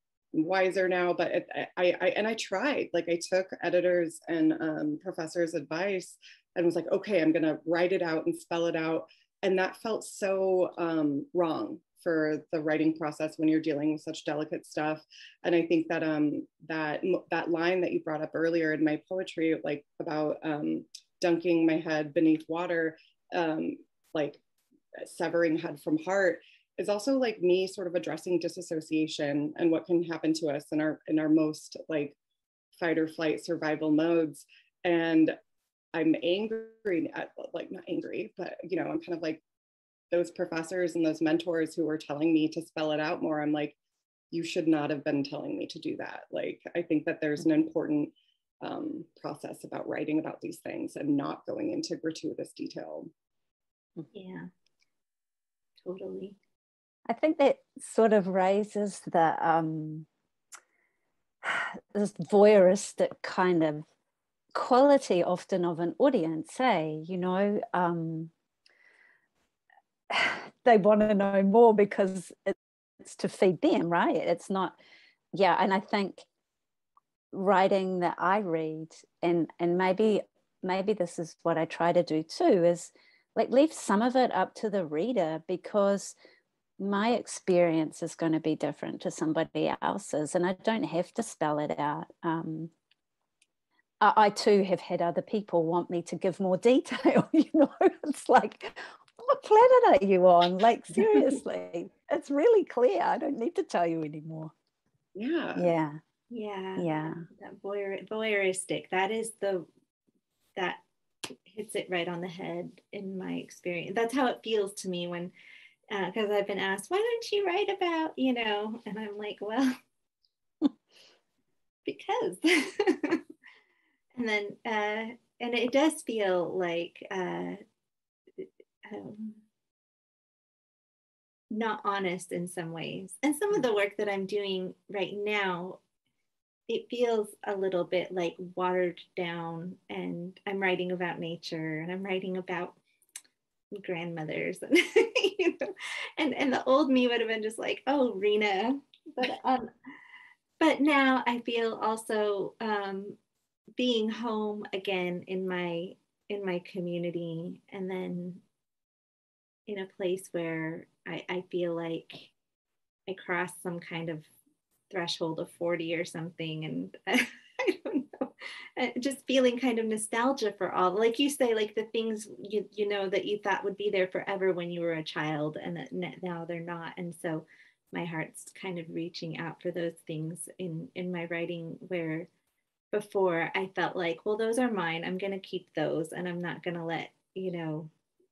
wiser now but it, I, I and i tried like i took editors and um, professors advice and was like okay i'm gonna write it out and spell it out. And that felt so um, wrong for the writing process when you're dealing with such delicate stuff. And i think that um that that line that you brought up earlier in my poetry like about um dunking my head beneath water um like severing head from heart is also like me sort of addressing disassociation and what can happen to us in our in our most like fight or flight survival modes. And i'm angry at like not angry but you know i'm kind of like those professors and those mentors who were telling me to spell it out more. I'm like you should not have been telling me to do that. Like i think that there's an important um, process about writing about these things and not going into gratuitous detail. Yeah. Totally I think that sort of raises the um, this voyeuristic kind of quality often of an audience, say, you know, um, they want to know more because it's to feed them, right? It's not, yeah. And I think writing that I read, and and maybe maybe this is what I try to do too, is like leave some of it up to the reader because my experience is going to be different to somebody else's, and I don't have to spell it out. Um, I, I, too have had other people want me to give more detail. You know, it's like, what planet are you on? Like, seriously, it's really clear. I don't need to tell you anymore. Yeah. Yeah. Yeah. Yeah. That voyeur, voyeuristic. That is the that hits it right on the head in my experience. That's how it feels to me when because uh, I've been asked, why don't you write about, you know, and I'm like, well, because. and then, uh, and it does feel like uh, um, not honest in some ways. And some of the work that I'm doing right now, it feels a little bit like watered down. And I'm writing about nature and I'm writing about grandmothers and you know and and the old me would have been just like oh rena. But um but now i feel also um being home again in my in my community and then in a place where i i feel like i crossed some kind of threshold of 40 or something and i don't know just feeling kind of nostalgia for all like you say like the things you you know that you thought would be there forever when you were a child and that now they're not. And so my heart's kind of reaching out for those things in in my writing where before I felt like well those are mine. I'm going to keep those and I'm not going to let you know